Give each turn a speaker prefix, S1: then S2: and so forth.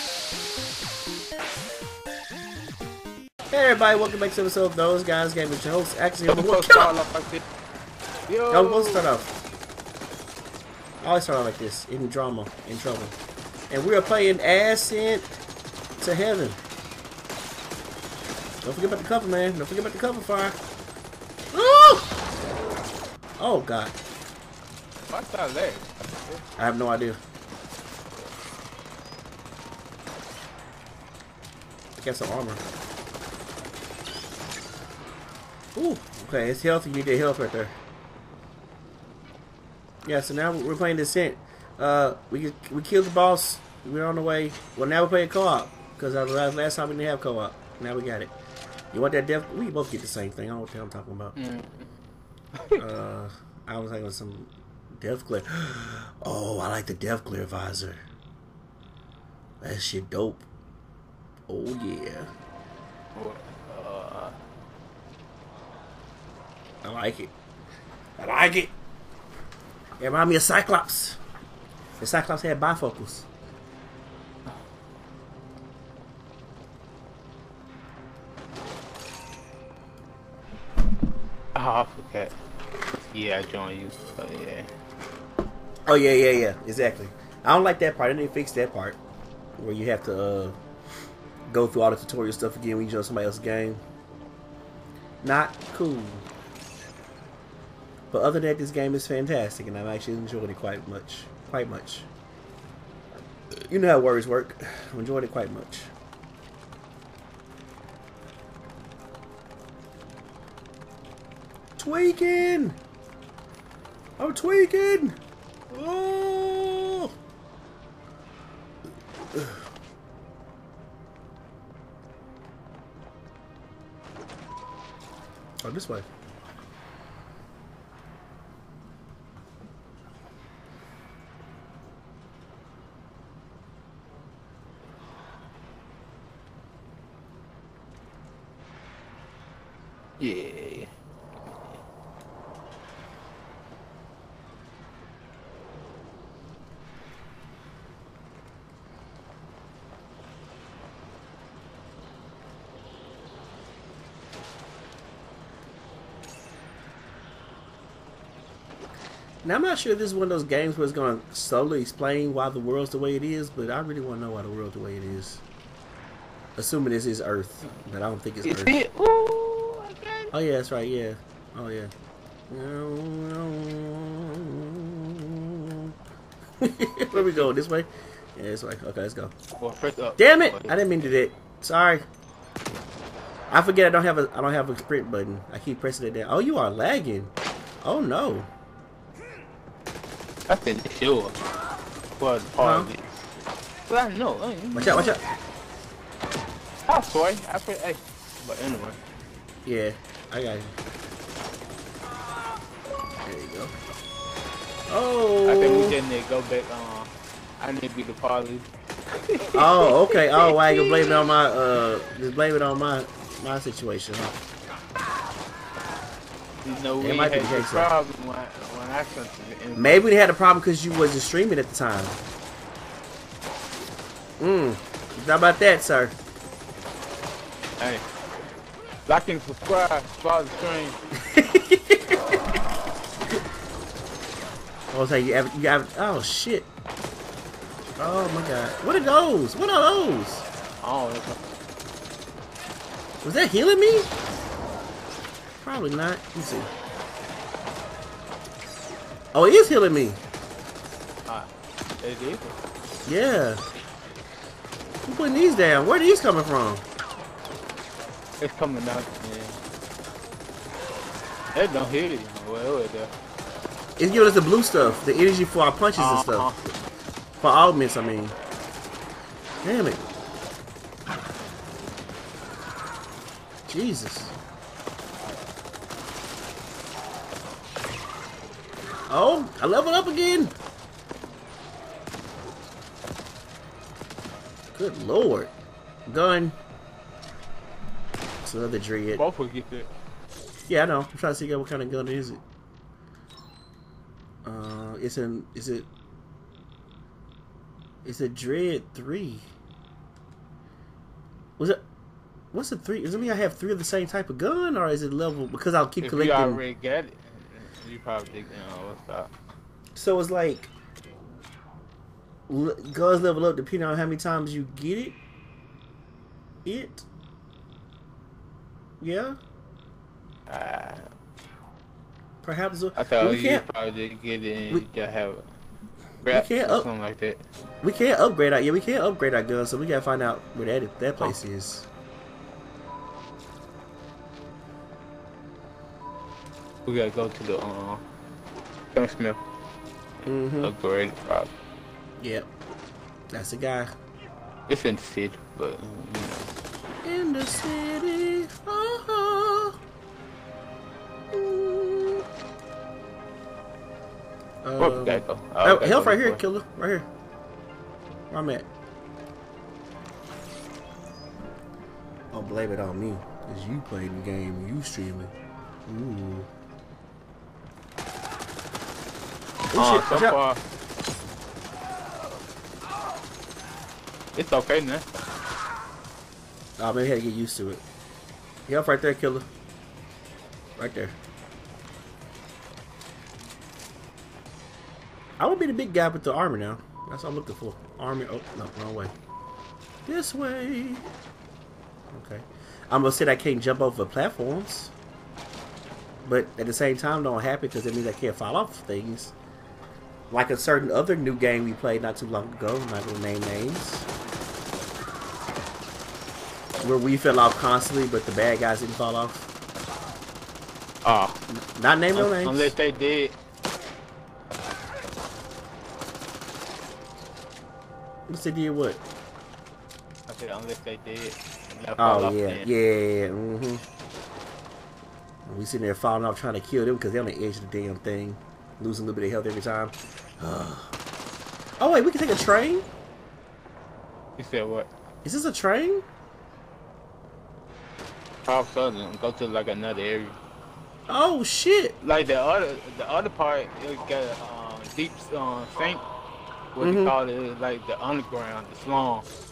S1: everybody, welcome back to episode of Those Guys Game with your host. Actually, I'm going
S2: start off like this. Yo.
S1: Yo, we'll start off. I always start off like this, in drama, in trouble. And we are playing Ascent to Heaven. Don't forget about the cover, man. Don't forget about the cover fire. Woo! Oh, God.
S2: What's that leg?
S1: I have no idea. Got some armor. Ooh, okay, it's health. You need the health right there. Yeah, so now we're playing Descent. Uh, we we killed the boss. We're on the way. Well, now we're playing co-op because last, last time we didn't have co-op. Now we got it. You want that death? We both get the same thing. I don't know what I'm talking about.
S2: Mm.
S1: uh, I was thinking some death glare. Oh, I like the death glare visor. That shit dope. Oh yeah,
S2: Uh,
S1: I like it. I like it. It reminds me of Cyclops. The Cyclops had bifocals.
S2: oh, I forgot. Yeah, I joined you. So yeah.
S1: Oh yeah, yeah, yeah, exactly. I don't like that part. I didn't fix that part where you have to uh, go through all the tutorial stuff again when you join somebody else's game. Not cool. But other than that, this game is fantastic, and I'm actually enjoying it quite much. Quite much. You know how words work. I'm enjoying it quite much. Tweaking! I'm tweaking! Oh! This way.
S2: Yeah.
S1: Now, I'm not sure this is one of those games where it's going to slowly explain why the world's the way it is, but I really want to know why the world's the way it is. Assuming this is Earth, but I don't think it's
S2: Is
S1: Earth.
S2: it? Ooh, again.
S1: Oh, yeah, that's right, yeah. Oh, yeah. Where we going? This way? Yeah, this way. Okay, let's go.
S2: Up.
S1: Damn it! I didn't mean to do that. Sorry. I forget I don't have a I don't have a sprint button. I keep pressing it down. Oh, you are lagging. Oh no.
S2: I think it's yours. Well, part of it. But I know. I ain't-
S1: Watch out! Watch out!
S2: I'm sorry. I put hey. But anyway.
S1: Yeah, I got you. There you go. Oh.
S2: I think we just need to go back on. I need to be the party.
S1: Oh, okay. Oh, why you blame it on my uh? Just blame it on my my situation. Huh?
S2: You know,
S1: It
S2: we
S1: might be
S2: had
S1: the
S2: the
S1: case,
S2: problem when, when I sent it. in.
S1: Maybe they had a problem because you wasn't streaming at the time. Hmm. How about that, sir?
S2: Hey. Like and subscribe, follow the stream.
S1: I was like, you have, you have, oh shit. Oh my god. What are those? What are those?
S2: Oh,
S1: Was that healing me? Probably not. Let me see. Oh, it is healing me.
S2: it is.
S1: Yeah. Who putting these down? Where are these coming from?
S2: It's coming out. Yeah. It don't hit it. Well, it does.
S1: It's giving us the blue stuff, the energy for our punches and
S2: Uh-huh.
S1: stuff. For augments, I mean. Damn it. Jesus. Oh, I leveled up again. Good lord. Gun. It's another dread.
S2: Both will get that.
S1: Yeah, I know. I'm trying to figure out what kind of gun is it. Uh, it's in. Is it? It's a Dread 3. Was it. What's the three? Does it mean I have three of the same type of gun, or is it level? Because I'll keep
S2: If
S1: collecting.
S2: you already got it, probably think, you know, what's up?
S1: So it's like guns level up depending on how many times you get it. It. Yeah,
S2: Uh,
S1: perhaps.
S2: I thought
S1: we can't.
S2: probably didn't get it and
S1: we-
S2: you have. Wrapped
S1: can't up-
S2: something like that.
S1: We can't upgrade our. Yeah, we can't upgrade our guns, so we gotta find out where that that place is.
S2: We gotta go to the uh, gunsmith,
S1: Mm-hmm.
S2: upgrade it probably.
S1: Yep. That's the guy.
S2: It's in the city, but you know.
S1: In the city. Uh-huh. Mm.
S2: Where we
S1: Um,
S2: gotta go?
S1: Oh,
S2: gotta
S1: health
S2: go
S1: right here, killer. Right here. Where I'm at. Don't blame it on me. Cause you played the game, you streaming. Ooh. Oh, shit,
S2: so far. It's okay now.
S1: Oh, maybe I had to get used to it. Yep, right there, killer. Right there. I would be the big guy with the armor now. That's what I'm looking for. Armor. Oh, no, wrong way. This way. Okay. I'm gonna say I can't jump over platforms. But at the same time, don't happy because it means I can't fall off things. Like a certain other new game we played not too long ago. I'm not gonna name names. Where we fell off constantly, but the bad guys didn't fall off.
S2: Oh,
S1: Not name no
S2: un-
S1: names.
S2: unless they did.
S1: What's they did what?
S2: I said unless they did. and they'll
S1: Oh
S2: off
S1: yeah,
S2: then.
S1: yeah. Mm-hmm. We sitting there falling off trying to kill them because they're on the edge of the damn thing, losing a little bit of health every time. oh wait, we can take a train.
S2: You said what?
S1: Is this a train?
S2: Of sudden, go to like another area.
S1: Oh shit!
S2: Like the other, the other part, it got a um, deep um, sink. What
S1: Mhm.
S2: they call it, like the underground, the slum.